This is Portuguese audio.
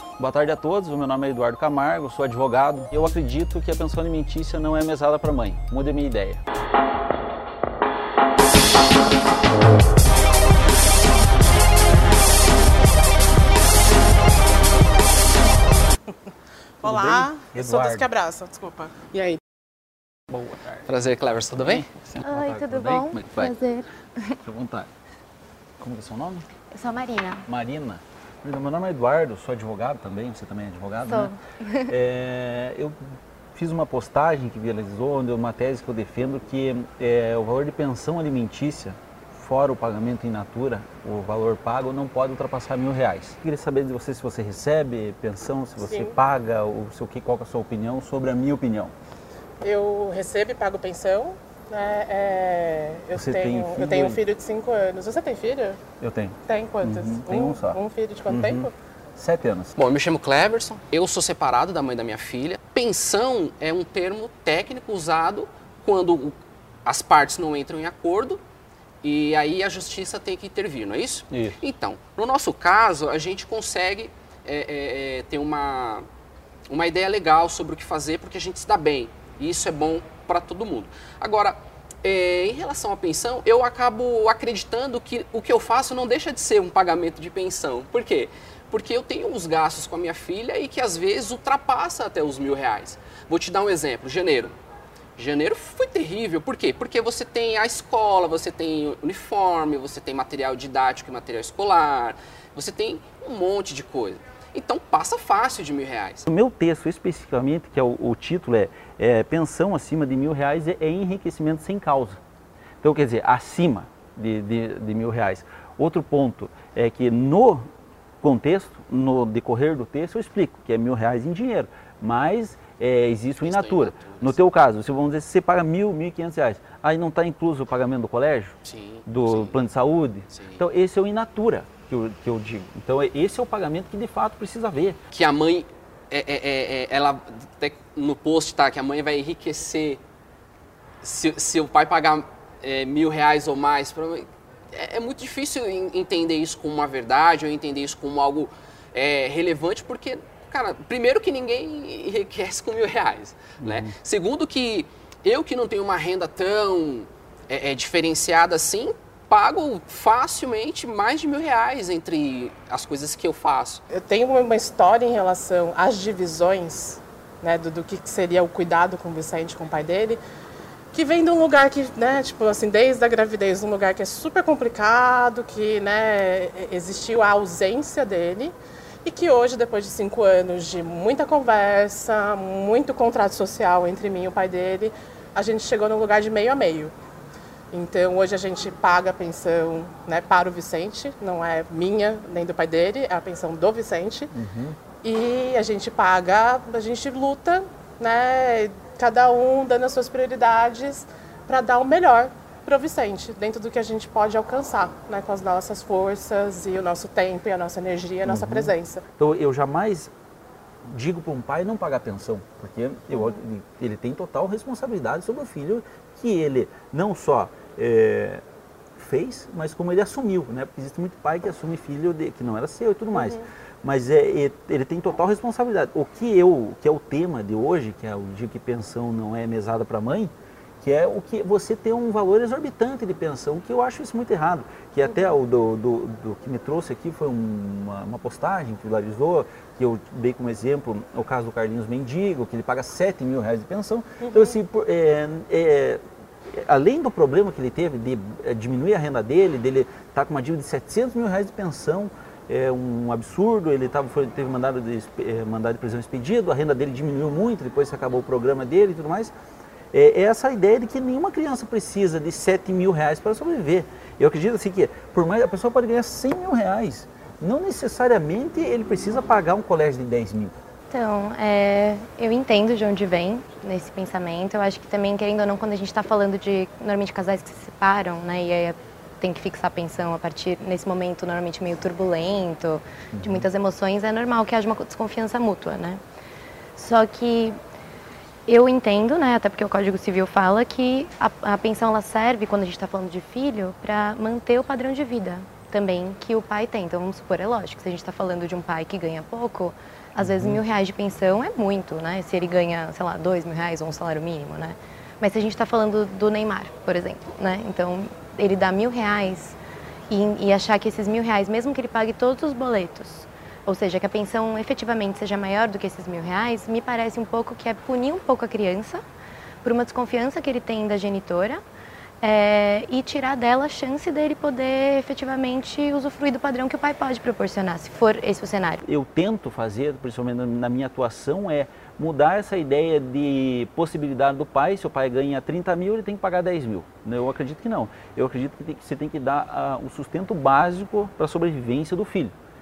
Boa tarde a todos, o meu nome é Eduardo Camargo, sou advogado. Eu acredito que a pensão alimentícia não é mesada para mãe. Mude minha ideia. Olá, eu sou Eduardo. dos que abraçam, desculpa. E aí? Boa tarde. Prazer, Cleverson, tudo bem? Oi, tudo bem? bom? Como é que vai? Prazer. Fique à vontade. Como é o seu nome? Eu sou a Marina. Marina. Meu nome é Eduardo, sou advogado também, você também é advogado, Sou. né? É, eu fiz uma postagem que viralizou, onde uma tese que eu defendo que é, o valor de pensão alimentícia, fora o pagamento in natura, o valor pago, não pode ultrapassar mil reais. Eu queria saber de você se você recebe pensão, se você Sim. paga, ou se o que, qual que é a sua opinião sobre a minha opinião. Eu recebo e pago pensão. Né? É, eu, Você tem tenho, filho eu tenho um filho de 5 anos. Você tem filho? Eu tenho Tem quantos? Uhum, tenho um só. Um filho de quanto Uhum. tempo? sete anos. Bom, eu me chamo Cleverson, eu sou separado da mãe da minha filha. Pensão é um termo técnico usado quando as partes não entram em acordo e aí a justiça tem que intervir, não é isso? Isso. Então, no nosso caso, a gente consegue é, é, é, ter uma, uma ideia legal sobre o que fazer porque a gente se dá bem. E isso é bom para todo mundo. Agora, é, em relação à pensão, eu acabo acreditando que o que eu faço não deixa de ser um pagamento de pensão. Por quê? Porque eu tenho uns gastos com a minha filha e que às vezes ultrapassa até os mil reais. Vou te dar um exemplo. Janeiro. Janeiro foi terrível. Por quê? Porque você tem a escola, você tem uniforme, você tem material didático e material escolar, você tem um monte de coisa. Então passa fácil de mil reais. O meu texto especificamente, que é o, o título é, é Pensão acima de mil reais é, é enriquecimento sem causa. Então, quer dizer, acima de, de, de mil reais. Outro ponto é que no contexto, no decorrer do texto, eu explico que é mil reais em dinheiro, mas é, existe o in natura. No teu caso, se vamos dizer, se você paga mil, mil e quinhentos reais, aí não está incluso o pagamento do colégio, Sim. do sim. plano de saúde. Sim. Então, esse é o in natura que eu, que eu digo. Então, é- esse é o pagamento que de fato precisa haver. que a mãe, é, é, é, é, ela até no post tá que a mãe vai enriquecer se, se o pai pagar é, mil reais ou mais. pra. É, muito difícil en- entender isso como uma verdade ou entender isso como algo é, relevante, porque, cara, primeiro que ninguém enriquece com mil reais, né? Segundo que eu que não tenho uma renda tão diferenciada assim, pago facilmente mais de mil reais entre as coisas que eu faço. Eu tenho uma história em relação às divisões, né, do, do que seria o cuidado com o Vicente, com o pai dele, que vem de um lugar que, né, tipo assim, desde a gravidez, um lugar que é super complicado, que, né, existiu a ausência dele e que hoje, depois de cinco anos de muita conversa, muito contrato social entre mim e o pai dele, a gente chegou num lugar de meio a meio. Então hoje a gente paga a pensão né, para o Vicente, não é minha nem do pai dele, é a pensão do Vicente. E a gente paga, a gente luta, né, cada um dando as suas prioridades para dar o melhor para o Vicente, dentro do que a gente pode alcançar, né, com as nossas forças e o nosso tempo e a nossa energia, a nossa presença. Então eu jamais digo para um pai não pagar pensão, porque eu- ele tem total responsabilidade sobre o filho que ele não só é, fez, mas como ele assumiu, né? Porque existe muito pai que assume filho de- que não era seu e tudo mais. Mas é, ele tem total responsabilidade. O que eu, que é o tema de hoje, que é o dia que pensão não é mesada para mãe, que é o que você tem um valor exorbitante de pensão, que eu acho isso muito errado. Que até o do, do, do que me trouxe aqui foi uma, uma postagem que viralizou, que eu dei como exemplo o caso do Carlinhos Mendigo, que ele paga 7 mil reais de pensão. Então, assim, por- é, é, além do problema que ele teve de eh, diminuir a renda dele, dele estar com uma dívida de 700 mil reais de pensão, é um absurdo, ele tava, foi, teve mandado de, eh, mandado de prisão expedido, a renda dele diminuiu muito depois acabou o programa dele e tudo mais. É, é essa ideia de que nenhuma criança precisa de 7 mil reais para sobreviver. Eu acredito assim que por mais a pessoa pode ganhar 100 mil reais, não necessariamente ele precisa pagar um colégio de 10 mil. Então, é, eu entendo de onde vem nesse pensamento. Eu acho que também, querendo ou não, quando a gente está falando de normalmente casais que se separam, né, e aí tem que fixar a pensão a partir nesse momento normalmente meio turbulento, de muitas emoções, é normal que haja uma desconfiança mútua, né? Só que eu entendo, né, até porque o Código Civil fala que a, a pensão ela serve quando a gente está falando de filho para manter o padrão de vida. também que o pai tem. Então, vamos supor, é lógico, se a gente está falando de um pai que ganha pouco, às vezes mil reais de pensão é muito, né? Se ele ganha, sei lá, dois mil reais ou um salário mínimo, né? Mas se a gente está falando do Neymar, por exemplo, né? Então, ele dá mil reais e, e achar que esses mil reais, mesmo que ele pague todos os boletos, ou seja, que a pensão efetivamente seja maior do que esses mil reais, me parece um pouco que é punir um pouco a criança por uma desconfiança que ele tem da genitora é, e tirar dela a chance dele poder efetivamente usufruir do padrão que o pai pode proporcionar, se for esse o cenário. Eu tento fazer, principalmente na minha atuação, é mudar essa ideia de possibilidade do pai, se o pai ganha 30 mil, ele tem que pagar 10 mil. Eu acredito que não. Eu acredito que você tem que dar uh, o sustento básico para a sobrevivência do filho.